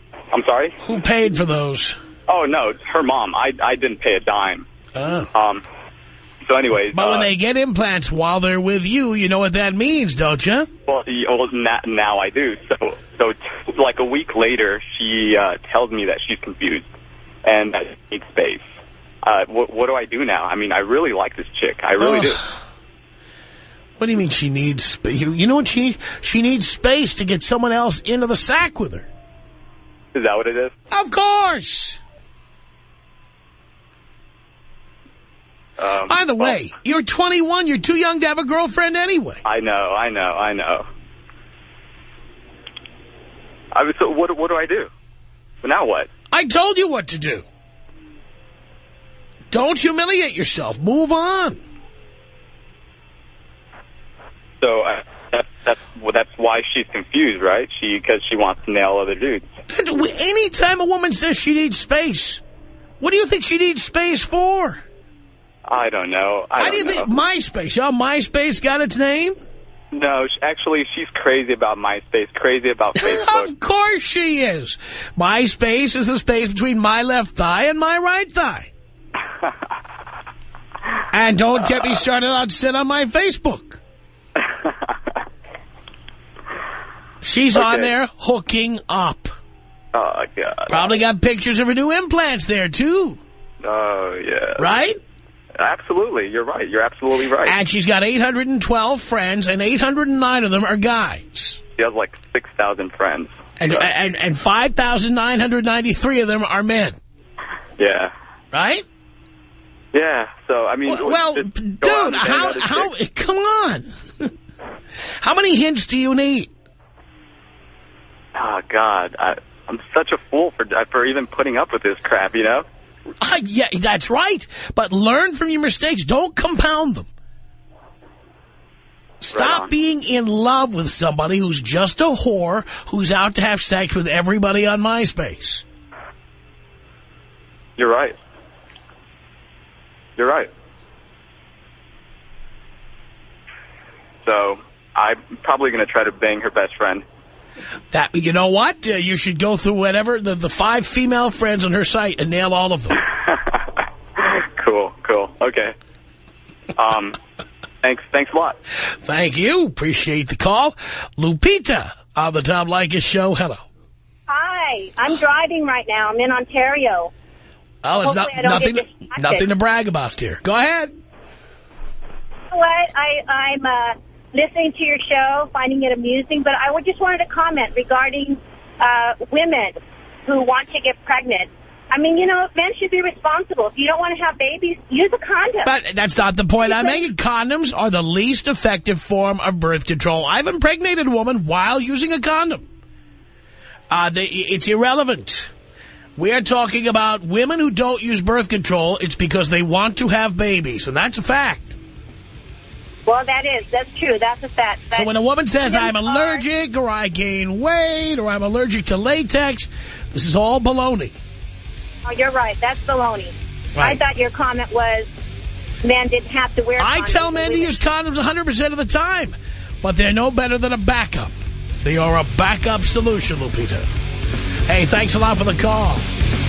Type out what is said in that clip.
I'm sorry. Who paid for those? Oh no, it's her mom. I I didn't pay a dime. Oh. Um. So, anyways, But uh, when they get implants while they're with you, you know what that means, don't you? Well, well now I do. So, so like a week later, she uh, tells me that she's confused and that she needs space. Uh, what, what do I do now? I mean, I really like this chick. I really do. What do you mean she needs space? You know what she needs? She needs space to get someone else into the sack with her. Is that what it is? Of course. Um, By the way, you're 21. You're too young to have a girlfriend anyway. I know, I know, I know. I was, so what, what do I do? Now what? I told you what to do. Don't humiliate yourself. Move on. So uh, that's that's well, that's why she's confused, right? She because she wants to nail other dudes. Anytime a woman says she needs space, what do you think she needs space for? I don't know. I How don't do you know. think MySpace? How MySpace got its name? No, actually, she's crazy about MySpace, crazy about Facebook. Of course she is. MySpace is the space between my left thigh and my right thigh. and don't get me started on sit on my Facebook. She's on there hooking up. oh God. Probably got pictures of her new implants there, too. Oh yeah. Right? Absolutely, you're right. You're absolutely right. And she's got 812 friends, and 809 of them are guys. She has like six thousand friends. And, and, and 5,993 of them are men. Yeah. Right? Yeah. So I mean, Well, well, dude, go out and bang how, how, come on. how many hints do you need? Oh God, I, I'm such a fool for for even putting up with this crap. You know. Uh, yeah, that's right. But learn from your mistakes. Don't compound them. Stop being in love with somebody who's just a whore who's out to have sex with everybody on MySpace. You're right. You're right. So I'm probably going to try to bang her best friend. That You know what? Uh, you should go through whatever, the, the five female friends on her site and nail all of them. Cool, cool. Okay. Um, thanks, thanks a lot. Thank you. Appreciate the call. Lupita on the Tom Leykis show. Hello. Hi, I'm driving right now. I'm in Ontario. Oh, it's Hopefully not, nothing, nothing to brag about here. Go ahead. You know what? I, I'm uh, listening to your show, finding it amusing, but I just wanted to comment regarding uh, women who want to get pregnant. I mean, you know, men should be responsible. If you don't want to have babies, use a condom. But that's not the point I'm making. Condoms are the least effective form of birth control. I've impregnated a woman while using a condom. Uh, they, it's irrelevant. We're talking about women who don't use birth control. It's because they want to have babies, and that's a fact. well, that is. That's true. That's a fact. So when a woman says, I'm allergic, or I gain weight, or I'm allergic to latex, this is all baloney. Oh, you're right. That's baloney. I thought your comment was men didn't have to wear I tell men to use condoms 100% of the time, but they're no better than a backup. They are a backup solution, Lupita. Hey, thanks a lot for the call.